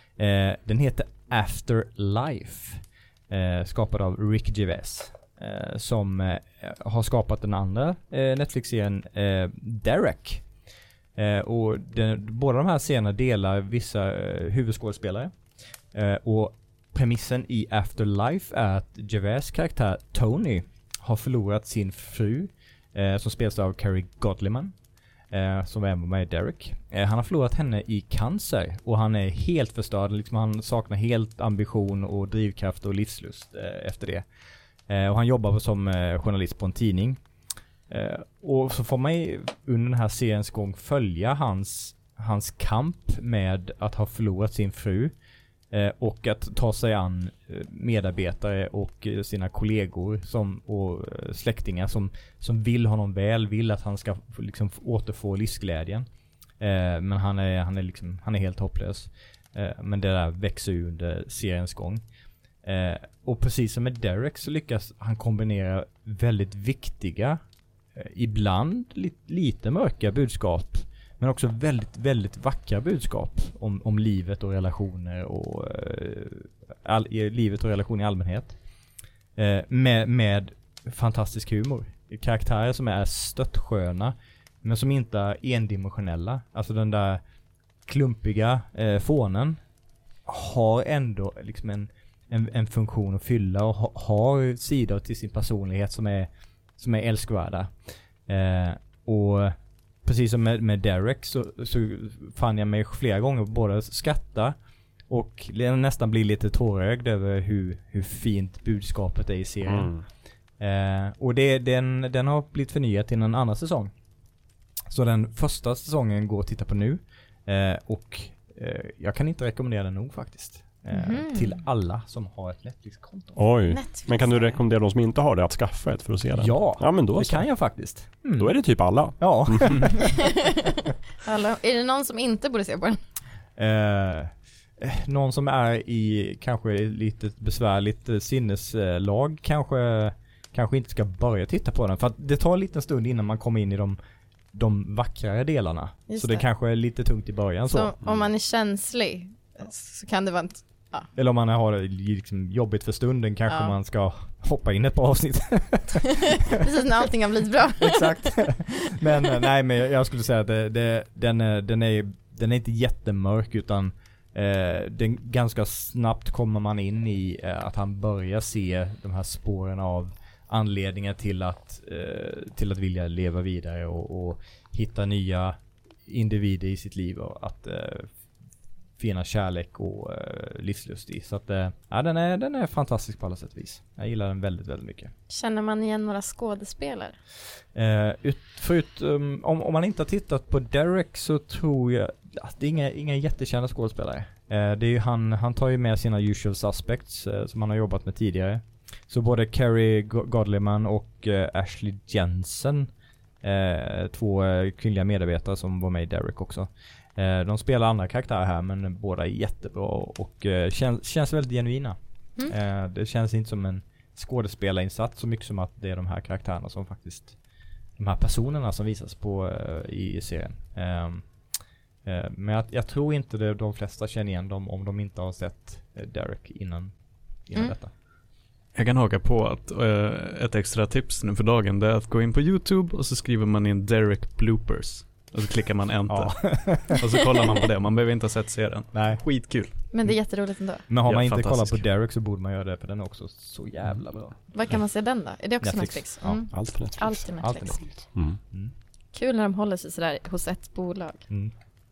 Eh, den heter Afterlife. Eh, skapad av Rick Gervais. Eh, som eh, har skapat den andra eh, Netflix-serien eh, Derek. Eh, och den, båda de här serierna delar vissa eh, huvudskådespelare. Eh, och premissen i Afterlife är att Gervais karaktär Tony har förlorat sin fru eh, som spelas av Carrie Godliman. Eh, som även var med i Derek. Eh, han har förlorat henne i cancer och han är helt förstörd. Liksom han saknar helt ambition och drivkraft och livslust eh, efter det. Eh, och han jobbar som eh, journalist på en tidning. Eh, och så får man ju under den här seriens gång följa hans, hans kamp med att ha förlorat sin fru. Eh, och att ta sig an eh, medarbetare och eh, sina kollegor som, och släktingar som, som vill honom väl, vill att han ska liksom återfå livsglädjen. Men han är, han är liksom, han är helt hopplös. Men det där växer ju under seriens gång. Och precis som med Derek så lyckas han kombinera väldigt viktiga, ibland lite mörka budskap men också väldigt, väldigt vackra budskap om, om livet och relationer och eh, all, livet och relationer i allmänhet. Eh, med, med fantastisk humor. Karaktärer som är stöttsköna. men som inte är endimensionella. Alltså den där klumpiga eh, fånen har ändå liksom en, en, en funktion att fylla och ha, har sidor till sin personlighet som är, som är älskvärda. Eh, och precis som med, med Derek så, så fann jag mig flera gånger både skratta och nästan bli lite tårögd över hur, hur fint budskapet är i serien. Mm. Eh, och det, den, den har blivit förnyad till en annan säsong. Så den första säsongen går att titta på nu. Eh, och eh, jag kan inte rekommendera den nog faktiskt. Eh, Mhm. Till alla som har ett Netflix-konto. Oj. Netflix. Men kan du rekommendera de som inte har det att skaffa ett för att se den? Ja, Ja men då det så. kan jag faktiskt. Mm. Då är det typ alla. Ja. Hallå, är det någon som inte borde se på den? Eh, någon som är i kanske lite besvärligt eh, sinneslag kanske, kanske inte ska börja titta på den. För att det tar en liten stund innan man kommer in i de, de vackrare delarna. Just så det. det. kanske är lite tungt i början så. Så om man är känslig så kan det vara en... Eller om man har det liksom jobbigt för stunden kanske Ja. man ska hoppa in ett par avsnitt. Precis när allting har blivit bra. Exakt. men eh, nej men jag- skulle säga att det, det, den, är, den, är, den är inte jättemörk utan eh, den, ganska snabbt kommer man in i eh, att han börjar se de här spåren av anledningar till att, eh, till att vilja leva vidare och, och hitta nya individer i sitt liv och att eh, finna kärlek och eh, livslust i. Så att, eh, ja den är, den är fantastisk på alla sätt och vis. Jag gillar den väldigt, väldigt mycket. Känner man igen några skådespelare? Eh, ut, förutom, om, om man inte har tittat på Derek så tror jag att det är inga, inga jättekända skådespelare. Eh, det är ju han, han tar ju med sina usual suspects eh, som han har jobbat med tidigare. Så både Carrie Go- Godliman och eh, Ashley Jensen, eh, två eh, kvinnliga medarbetare som var med i Derek också. Eh, de spelar andra karaktärer här men båda är jättebra och eh, känns, känns väldigt genuina. Mm. Det känns inte som en skådespelarinsats så mycket som att det är de här karaktärerna som faktiskt de här personerna som visas på eh, i serien. Ehm, eh, men jag, jag tror inte det, de flesta känner igen dem om de inte har sett Derek innan, innan Mm. detta. Jag kan haka på att eh, ett extra tips nu för dagen det är att gå in på YouTube och så skriver man in Derek bloopers. Och så klickar man enter. Ja. Och så kollar man på det, man behöver inte ha sett serien. Nej. Skitkul. Men det är jätteroligt ändå. Men har Ja, man inte kollat på Derek så borde man göra det för den är också så jävla bra. Var kan man se den då? Är det också Netflix. Netflix? Ja. Mm. Allt på Netflix. Allt är Allt Netflix. Netflix. Mm. Mm. Kul när de håller sig sådär hos ett bolag. Mm.